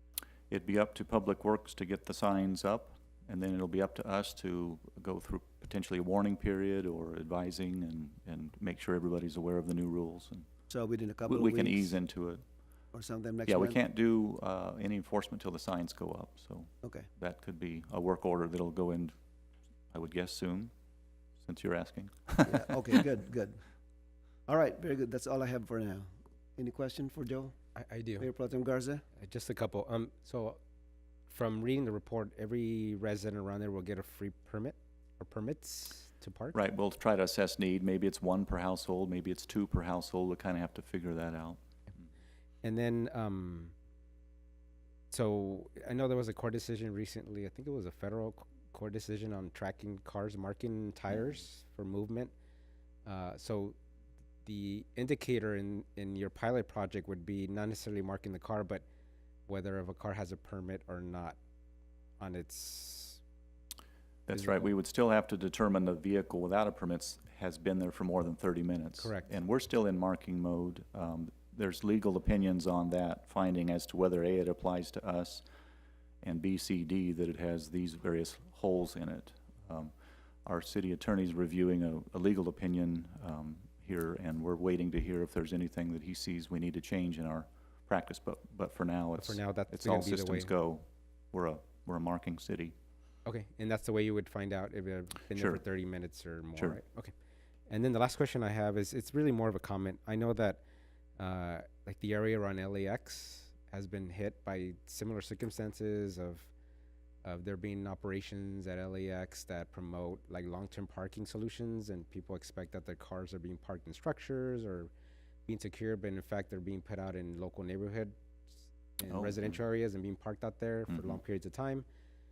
It'd be up to Public Works to get the signs up, and then it'll be up to us to go through potentially a warning period or advising and, and make sure everybody's aware of the new rules. and So within a couple we- of We weeks? can ease into it. Or sometime next Yeah, we month? can't do, uh, any enforcement till the signs go up, so Okay, that could be a work order that'll go in, I would guess soon, since you're asking. yeah, okay, good, good. All right, very good, that's all I have for now. Any question for Joe, I, I do. Mayor Protem Garza? Uh, Just a couple. Um, so from reading the report, every resident around there will get a free permit or permits to park. Right, we'll try to assess need. Maybe it's one per household, maybe it's two per household. We'll kind of have to figure that out. And then, um, so I know there was a court decision recently. I think it was a federal c- court decision on tracking cars, marking tires for movement. Uh, so the indicator in, in your pilot project would be not necessarily marking the car, but whether if a car has a permit or not on its That's right, we Physical. would still have to determine the vehicle without a permits has been there for more than thirty minutes. Correct. And we're still in marking mode. Um, there's legal opinions on that finding as to whether A, it applies to us, and B, C, D, that it has these various holes in it. Um, our city attorney's reviewing a, a legal opinion, um, here, and we're waiting to hear if there's anything that he sees we need to change in our practice, but, but for now, But it's, for now, that's it's gonna all be the way. systems go. We're a, we're a marking city. Okay, and that's the way you would find out if it had been there Sure. for thirty minutes or more, Sure. right? Okay. And then the last question I have is, it's really more of a comment. I know that, uh, like the area around LAX has been hit by similar circumstances of, of there being operations at LAX that promote like long-term parking solutions and people expect that their cars are being parked in structures or being secured, but in fact, they're being put out in local neighborhoods and Oh, mm. residential areas and being parked out there for Mhm. long periods of time.